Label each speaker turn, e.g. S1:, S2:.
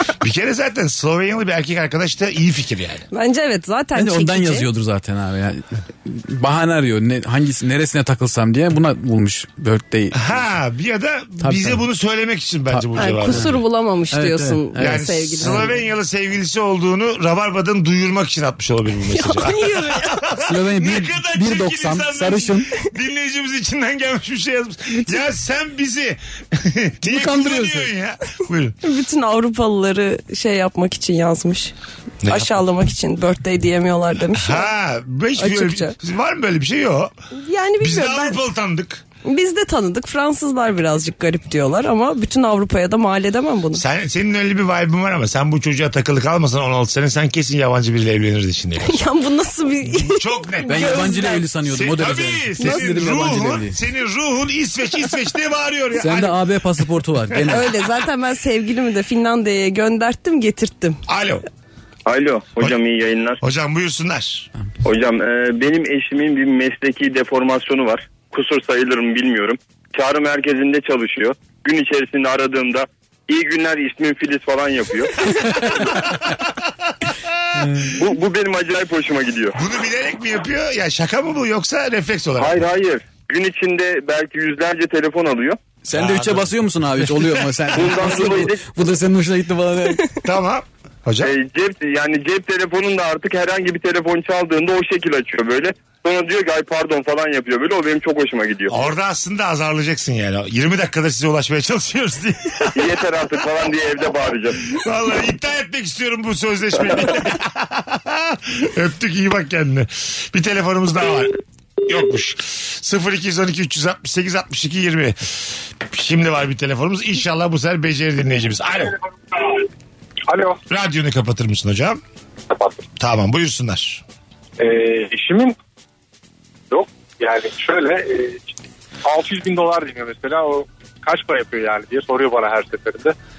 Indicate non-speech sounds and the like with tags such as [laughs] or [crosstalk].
S1: Bir kere zaten Slovenyalı bir erkek arkadaş da iyi fikir yani.
S2: Bence evet zaten
S3: Bence ondan
S2: çekici.
S3: yazıyordur zaten abi. Yani bahane arıyor. Ne, hangisi neresine takılsam diye buna bulmuş birthday.
S1: Ha ya da
S3: Tabii,
S1: bize
S3: tabii.
S1: bunu söylemek için bence bu
S2: Yani
S1: cevabı.
S2: kusur bulamamış
S3: Evet,
S2: diyorsun
S3: evet,
S1: Yani
S2: sevgilisi.
S1: Slovenyalı sevgilisi olduğunu Rabarba'dan duyurmak için atmış olabilir bu
S2: [laughs]
S1: mesajı.
S2: Hayır ya.
S1: [laughs]
S3: Slovenya
S1: Ne
S3: bir-
S1: kadar çirkin
S3: 1.90
S1: insanlar.
S3: sarışın.
S1: Dinleyicimiz içinden gelmiş bir şey yazmış.
S3: [laughs]
S1: Ya sen bizi niye
S3: kandırıyorsun?
S1: kandırıyorsun ya? Buyurun.
S2: Bütün Avrupalıları şey yapmak için yazmış.
S1: Ne
S2: Aşağılamak için birthday diyemiyorlar demiş. ya.
S1: Ha, hiç
S2: Açıkça.
S1: böyle, var mı böyle bir şey yok.
S2: Yani
S1: Biz de
S2: bilmiyorum ben.
S1: Avrupalı tanıdık.
S2: Biz de tanıdık. Fransızlar birazcık garip diyorlar ama bütün Avrupa'ya da mal edemem bunu.
S1: Sen, senin öyle bir vibe'ın var ama sen bu çocuğa takılı kalmasan 16 sene sen kesin yabancı biriyle evlenirdin
S3: [laughs]
S1: şimdi.
S2: [laughs] Ya bu nasıl bir...
S1: Çok net.
S3: Ben yabancıyla evli sanıyordum
S1: Sen-
S3: o derece.
S1: Şey, tabii
S3: Kesin
S1: senin
S3: dedim yabancıyla
S1: ruhun,
S3: evli.
S1: senin ruhun İsveç İsveç diye bağırıyor ya.
S3: Sende
S1: Alo.
S3: AB pasaportu var. Gene.
S2: Öyle zaten ben sevgilimi de Finlandiya'ya gönderttim getirttim.
S1: Alo.
S4: Alo hocam iyi yayınlar.
S1: Hocam buyursunlar.
S4: Hocam e, benim eşimin bir mesleki deformasyonu var. Kusur sayılır mı bilmiyorum. Çağrı merkezinde çalışıyor. Gün içerisinde aradığımda iyi günler ismin Filiz falan yapıyor. bu, bu benim acayip hoşuma gidiyor.
S1: Bunu bilerek mi yapıyor? Ya şaka mı bu yoksa refleks olarak?
S4: Hayır hayır. Gün içinde belki yüzlerce telefon alıyor.
S3: Sen de 3'e basıyor musun abi? Hiç oluyor mu sen?
S4: Bundan
S3: Nasıl
S4: dolayı
S3: bu, bu da senin hoşuna gitti falan.
S1: Tamam. Hocam.
S4: E, cep yani cep telefonunda artık herhangi bir telefon çaldığında o şekil açıyor böyle. Sonra diyor ki ay pardon falan yapıyor böyle. O benim çok hoşuma gidiyor.
S1: Orada aslında azarlayacaksın yani. 20 dakikadır size ulaşmaya çalışıyoruz diye.
S4: Yeter artık falan diye evde bağıracağım.
S1: Vallahi iddia etmek istiyorum bu sözleşmeyi. [laughs] Öptük iyi bak kendine. Bir telefonumuz daha var. Yokmuş. 0212 368 62 20. Şimdi var bir telefonumuz. İnşallah bu sefer beceri dinleyicimiz. Alo.
S5: Alo.
S1: Radyonu kapatır mısın hocam? Tamam buyursunlar.
S5: Ee, eşimin yok. Yani şöyle e, 600 bin dolar deniyor mesela o kaç para yapıyor yani diye soruyor bana her seferinde.